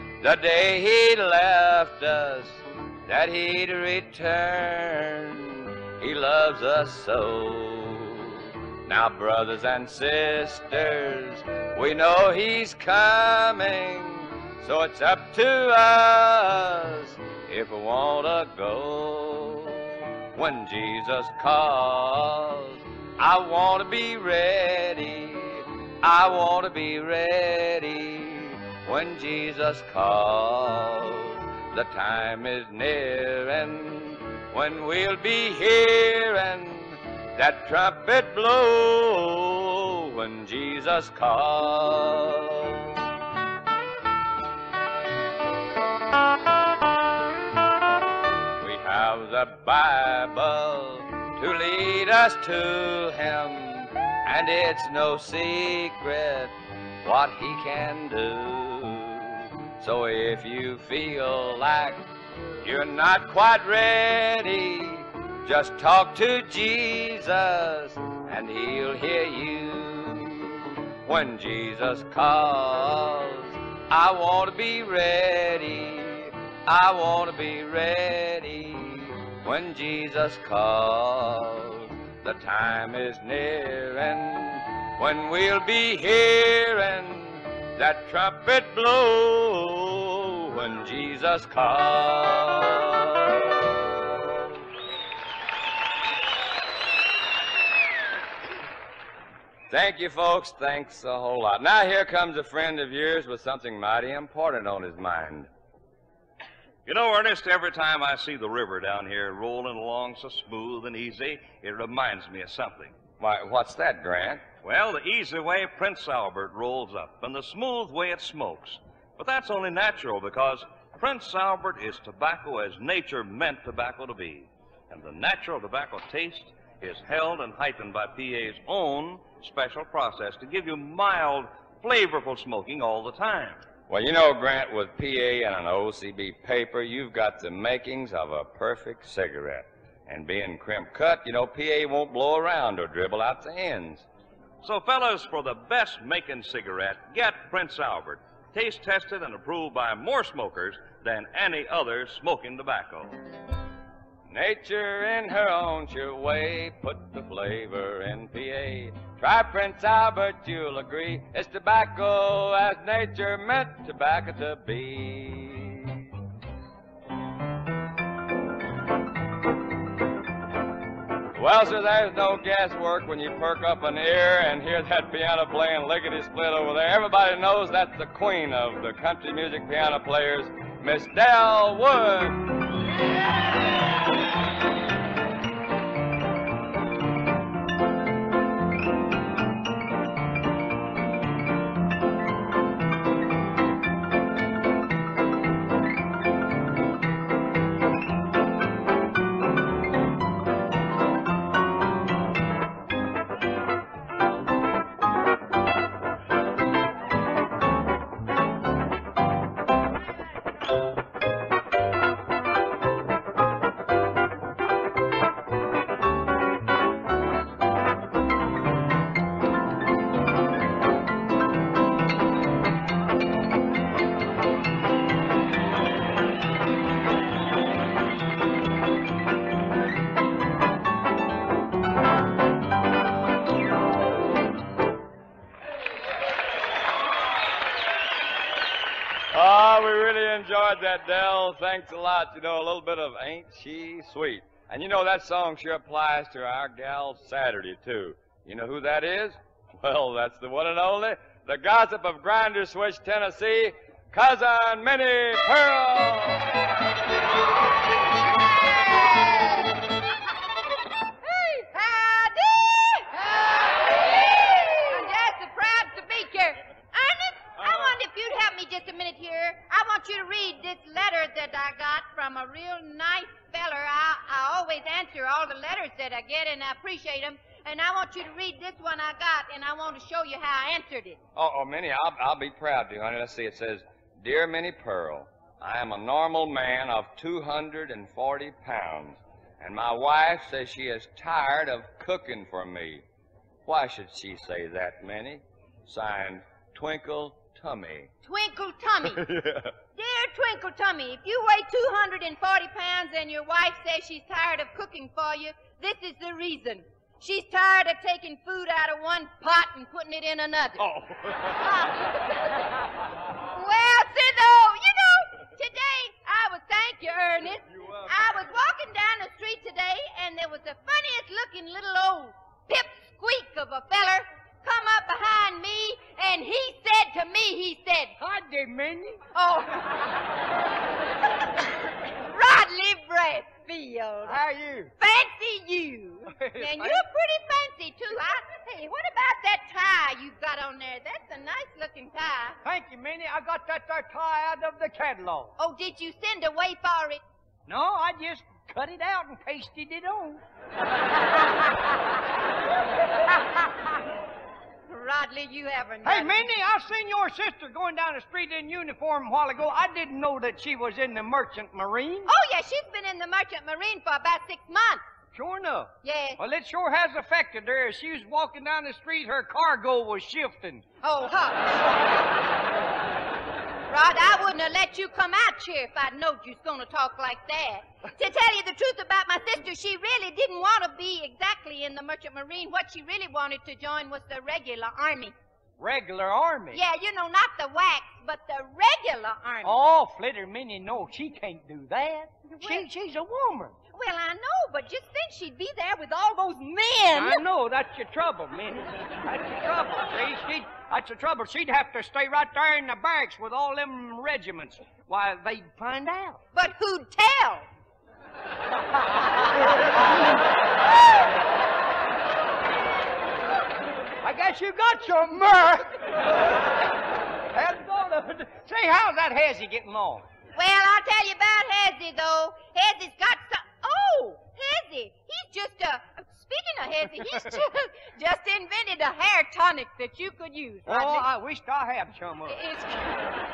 the day he left us that he'd return. He loves us so. Now, brothers and sisters, we know he's coming, so it's up to us if we want to go. When Jesus calls, I want to be ready. I want to be ready when Jesus calls. The time is near, and when we'll be hearing that trumpet blow when Jesus calls. We have the Bible to lead us to Him, and it's no secret what He can do. So if you feel like you're not quite ready, just talk to Jesus and he'll hear you. When Jesus calls, I want to be ready. I want to be ready. When Jesus calls, the time is near and when we'll be hearing that trumpet blow when Jesus calls. Thank you, folks. Thanks a whole lot. Now, here comes a friend of yours with something mighty important on his mind. You know, Ernest, every time I see the river down here rolling along so smooth and easy, it reminds me of something. Why, what's that, Grant? Well, the easy way Prince Albert rolls up, and the smooth way it smokes. But that's only natural because Prince Albert is tobacco as nature meant tobacco to be. And the natural tobacco taste is held and heightened by PA's own special process to give you mild, flavorful smoking all the time. Well, you know, Grant, with PA and an OCB paper, you've got the makings of a perfect cigarette. And being crimp cut, you know, PA won't blow around or dribble out the ends. So, fellas, for the best making cigarette, get Prince Albert. Taste tested and approved by more smokers than any other smoking tobacco. Nature in her own sure way put the flavor in PA. Try Prince Albert, you'll agree. It's tobacco as nature meant tobacco to be. Well, sir, there's no guesswork when you perk up an ear and hear that piano playing lickety split over there. Everybody knows that's the queen of the country music piano players, Miss Del Wood. Oh, Thanks a lot. You know, a little bit of Ain't She Sweet. And you know, that song sure applies to our gal Saturday, too. You know who that is? Well, that's the one and only, the gossip of Grinder Switch, Tennessee, Cousin Minnie Pearl. Want you to read this letter that I got from a real nice feller. I, I always answer all the letters that I get, and I appreciate them. And I want you to read this one I got, and I want to show you how I answered it. Oh, oh, Minnie, I'll, I'll be proud to, honey. Let's see. It says, Dear Minnie Pearl, I am a normal man of 240 pounds, and my wife says she is tired of cooking for me. Why should she say that, Minnie? Signed, Twinkle Tummy. Twinkle Tummy. Dear Twinkle Tummy, if you weigh 240 pounds and your wife says she's tired of cooking for you, this is the reason. She's tired of taking food out of one pot and putting it in another. Oh. Well, see though, you know, today I was thank you, Ernest. I was walking down the street today and there was the funniest looking little old pip squeak of a feller come up behind me and he said to me, he said, Howdy, Minnie. Oh Rodley How are you? Fancy you. and you're pretty fancy too. I, hey, what about that tie you've got on there? That's a nice looking tie. Thank you, Minnie. I got that there tie out of the catalog. Oh, did you send away for it? No, I just cut it out and pasted it on. Rodley, you haven't. Hey, Minnie, I seen your sister going down the street in uniform a while ago. I didn't know that she was in the Merchant Marine. Oh, yeah, she's been in the Merchant Marine for about six months. Sure enough. Yeah. Well, it sure has affected her. As she was walking down the street, her cargo was shifting. Oh, huh. Rod, I wouldn't have let you come out here if I'd known you was going to talk like that. To tell you the truth about my sister, she really didn't want to be exactly in the Merchant Marine. What she really wanted to join was the regular army. Regular army. Yeah, you know, not the WACs, but the regular army. Oh, Flitter Minnie, no, she can't do that. She, she's a woman. Well, I know, but just think she'd be there with all those men. I know, that's your trouble, Minnie. That's your trouble. See, she, that's the trouble. She'd have to stay right there in the barracks with all them regiments. Why, they'd find out. But who'd tell? I guess you got your mirth. Hadn't thought of. Say, how's that Hezzy getting along? Well, I'll tell you about Hezzy, though. Hezzy's got some. Oh, Hezzy. He's just uh Speaking of Hezzy, he's just, just invented a hair tonic that you could use. Oh, Rodney. I wished I had some of it. It's,